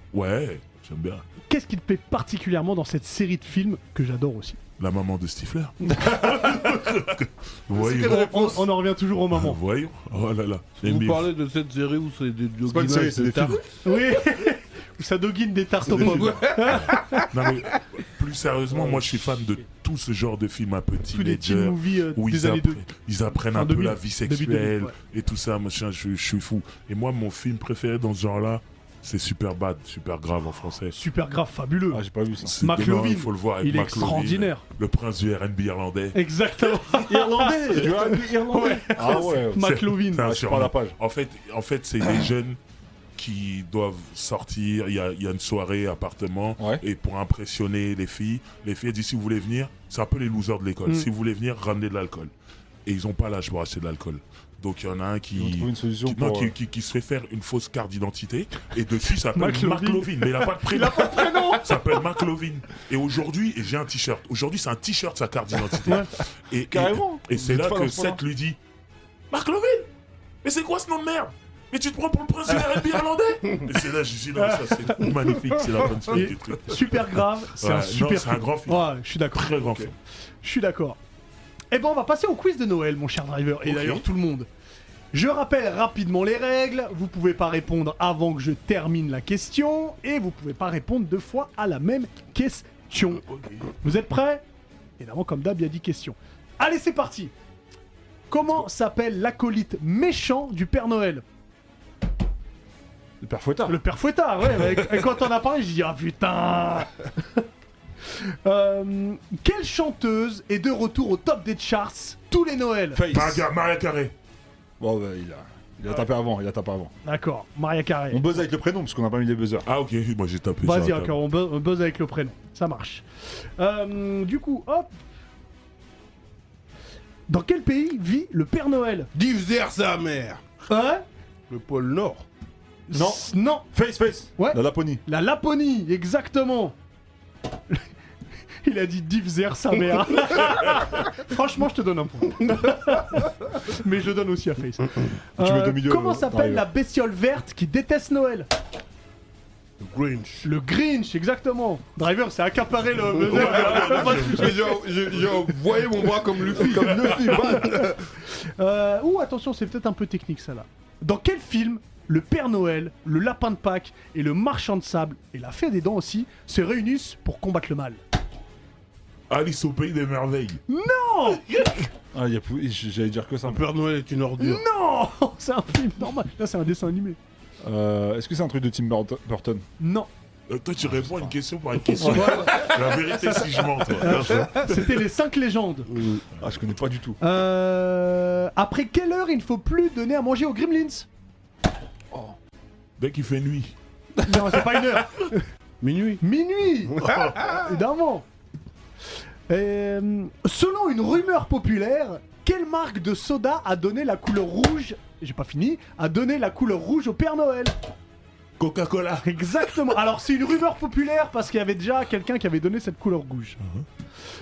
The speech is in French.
ouais, j'aime bien. Qu'est-ce qui te plaît particulièrement dans cette série de films que j'adore aussi La maman de Stifler. on, voyons. on- on en revient toujours au moment. Voyons. Oh là là. Et Vous mais- parlez de cette série où c'est des C'est pas une série, c'est des films. Oui Ça doguine des tartes aux pommes. Non, mais plus sérieusement, moi je suis fan de tout ce genre de films un peu Tous les teen teenager, movies euh, où des ils, années appren- 2000. ils apprennent Fin un peu 2000, la vie début 2000, sexuelle ouais. et tout ça, machin, je, je suis fou. Et moi, mon film préféré dans ce genre-là, c'est Super Bad, Super Grave en français. Super grave, fabuleux. Ah, j'ai pas vu ça. C'est Mac demain, Lovin. il faut le voir avec Il est Mac Lovin, extraordinaire. le prince du RB irlandais. Exactement. Irlandais tu vois, Irlandais Ah ouais, McLovin. C'est un Ah, je prends la page. En fait, en fait c'est des jeunes qui doivent sortir. Il y a, il y a une soirée, appartement. Ouais. Et pour impressionner les filles, les filles elles disent si vous voulez venir, c'est un peu les losers de l'école. Mm. Si vous voulez venir, ramenez de l'alcool. Et ils n'ont pas l'âge pour acheter de l'alcool. Donc il y en a un Ils vont qui. trouver une solution qui- non, pour. euh, qui, qui- qui se fait faire une fausse carte d'identité et dessus ça Mark s'appelle Mark Lovin. Lovin mais il a pas de prénom. Il pas de prénom. Ça s'appelle Mark Lovin. Et aujourd'hui, et j'ai un t-shirt. Aujourd'hui, c'est un t-shirt sa carte d'identité. Et, et- Carrément. Et, c'est Vous là êtes pas que dans ce point-là. Seth lui dit Mark Lovin Mais c'est quoi ce nom de merde Mais tu te prends pour le prince du RB irlandais Et c'est là, je dis non, ça c'est magnifique, c'est la bonne suite du truc. Super grave, c'est Ouais, un non, super c'est un grand film. Ouais, je suis d'accord. Très grand Ok. film. Je suis d'accord. Eh ben, on va passer au quiz de Noël, mon cher driver, et Ok. d'ailleurs tout le monde. Je rappelle rapidement les règles. Vous pouvez pas répondre avant que je termine la question, et vous pouvez pas répondre deux fois à la même question. Vous êtes prêts Évidemment, comme d'hab, il y a 10 questions. Allez, c'est parti. Comment s'appelle l'acolyte méchant du Père Noël Le père Fouettard. Le père Fouettard, ouais. ouais. Et quand on a parlé, j'ai dit Ah putain Euh, Quelle chanteuse est de retour au top des charts tous les Noëls Face. Maria, Maria Carré. Bon, bah, il a, il a tapé avant, il a tapé avant. D'accord, Maria On Carré. buzz avec le prénom parce qu'on n'a pas mis les buzzers. Ah ok, moi j'ai tapé ça. Vas-y, attends. encore, on buzz, on buzz avec le prénom. Ça marche. Euh, du coup, hop. Dans quel pays vit le Père Noël Divzer sa mère Hein Le pôle Nord Non. S- Non Face, face Ouais. La Laponie. La Laponie, exactement Il a dit Divzer, sa mère. Franchement, je te donne un point. Mais je le donne aussi à Face. mets deux millions, comment euh, s'appelle Driver. la bestiole verte qui déteste Noël Le Grinch Le Grinch, exactement. Driver, c'est accaparé le... le- le- J'ai j'ai envoyé mon bras comme Luffy Comme Luffy, Euh, ouh, attention, c'est peut-être un peu technique, ça, là. Dans quel film le Père Noël, le Lapin de Pâques et le Marchand de Sable, et la Fée des Dents aussi, se réunissent pour combattre le mal Alice au pays des merveilles. Ah, il y a plus- j- j'allais dire que ça. Père Noël est une ordure Non C'est un film normal. Là, c'est un dessin animé. Euh, Est-ce que c'est un truc de Tim Burton- Burton Non. Euh, toi tu réponds à une question par une question. la vérité si je mens toi. Ah, C'était les 5 légendes. Ah, je connais pas du tout. Euh, après quelle heure il ne faut plus donner à manger aux gremlins Dès qu'il fait nuit. Non, c'est pas une heure. Minuit Minuit Évidemment. Euh, selon une rumeur populaire, quelle marque de soda a donné la couleur rouge J'ai pas fini. A donné la couleur rouge au Père Noël Coca-Cola. Exactement. Alors c'est une rumeur populaire parce qu'il y avait déjà quelqu'un qui avait donné cette couleur rouge.